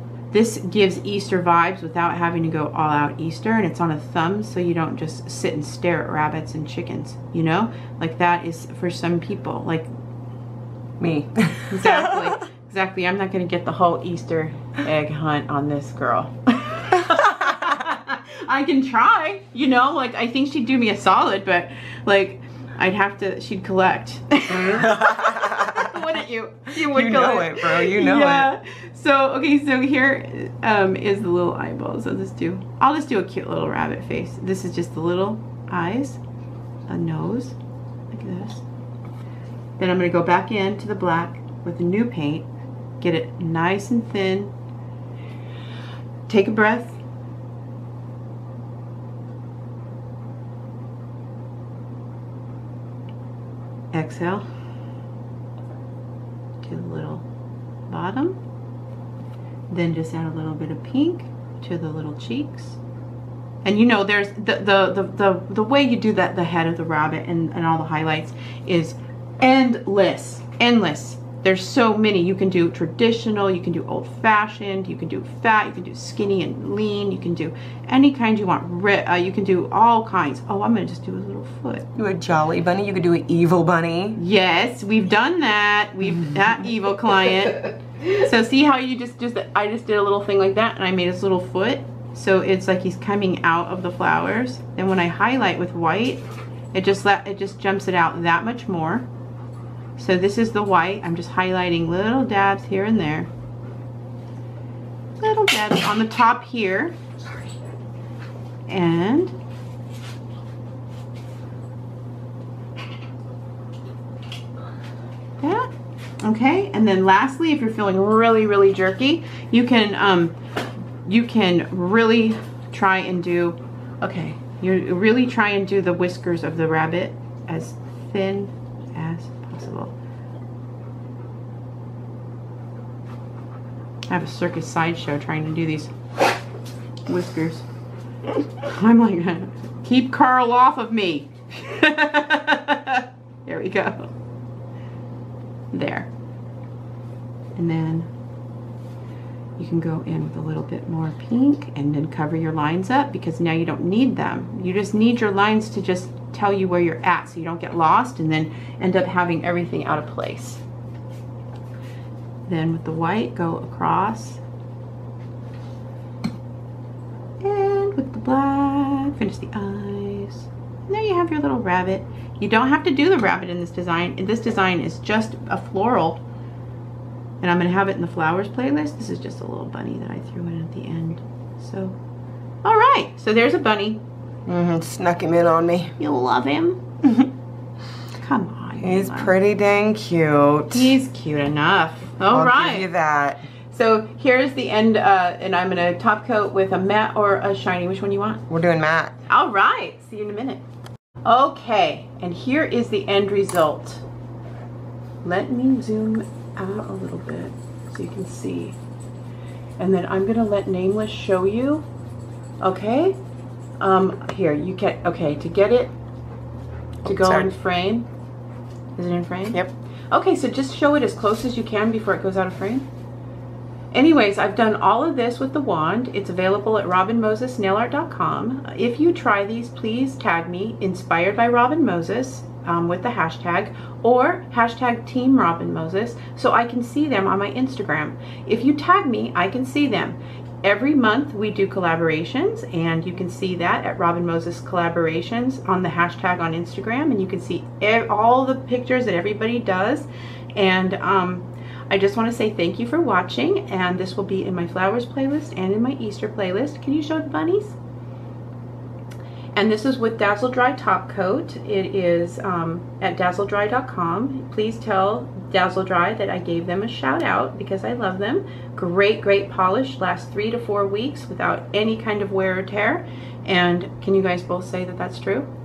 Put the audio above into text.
this gives Easter vibes without having to go all out Easter and it's on a thumb so you don't just sit and stare at rabbits and chickens, you know? Like that is for some people, like me. exactly. exactly. I'm not going to get the whole Easter egg hunt on this girl. I can try, you know, like I think she'd do me a solid, but like I'd have to, she'd collect. Wouldn't you? You would You know it, bro. You know yeah. it. So, okay, so here um, is the little eyeballs. I'll just do, I'll just do a cute little rabbit face. This is just the little eyes, a nose, like this. Then I'm going to go back into the black with new paint, get it nice and thin. Take a breath. Exhale. To the little bottom. Then just add a little bit of pink to the little cheeks. And you know, there's the, the, the, the, the way you do that, the head of the rabbit and, and all the highlights is endless, endless. There's so many. You can do traditional, you can do old fashioned, you can do fat, you can do skinny and lean, you can do any kind you want. Uh, you can do all kinds. Oh, I'm gonna just do a little foot. Do a jolly bunny, you could do an evil bunny. Yes, we've done that. We've, that evil client. So see how you just, just, I just did a little thing like that and I made his little foot. So it's like he's coming out of the flowers. Then when I highlight with white, it just let, it just jumps it out that much more. So this is the white. I'm just highlighting little dabs here and there. Little dabs on the top here. And that. Okay, and then lastly, if you're feeling really, really jerky, you can um, you can really try and do, okay, you really try and do the whiskers of the rabbit as thin as possible. I have a circus sideshow trying to do these whiskers. I'm like, keep Carl off of me. there we go. There. And then you can go in with a little bit more pink and then cover your lines up because now you don't need them. You just need your lines to just tell you where you're at so you don't get lost and then end up having everything out of place. Then with the white, go across. And with the black, finish the eyes. And there you have your little rabbit. You don't have to do the rabbit in this design. This design is just a floral. And I'm gonna have it in the flowers playlist. This is just a little bunny that I threw in at the end. So, all right, so there's a bunny. Mm-hmm, snuck him in on me. You'll love him. Come on. He's pretty dang cute. He's cute enough. All I'll right. give you that. So here's the end, uh, and I'm gonna top coat with a matte or a shiny. Which one you want? We're doing matte. All right, see you in a minute. Okay, and here is the end result. Let me zoom out a little bit so you can see. And then I'm gonna let Nameless show you, okay? Um, here, you can, okay, to get it to go Sorry. in frame. Is it in frame? Yep. Okay, so just show it as close as you can before it goes out of frame. Anyways, I've done all of this with the wand. It's available at robinmosesnailart.com. If you try these, please tag me, inspired by Robin Moses, um, with the hashtag, or hashtag Team Robin Moses, so I can see them on my Instagram. If you tag me, I can see them. Every month we do collaborations and you can see that at Robin Moses Collaborations on the hashtag on Instagram and you can see all the pictures that everybody does and um, I just want to say thank you for watching and this will be in my flowers playlist and in my Easter playlist. Can you show the bunnies? And this is with Dazzle Dry Top Coat. It is um, at dazzledry.com. Please tell Dazzle Dry that I gave them a shout out because I love them. Great, great polish. Lasts three to four weeks without any kind of wear or tear. And can you guys both say that that's true?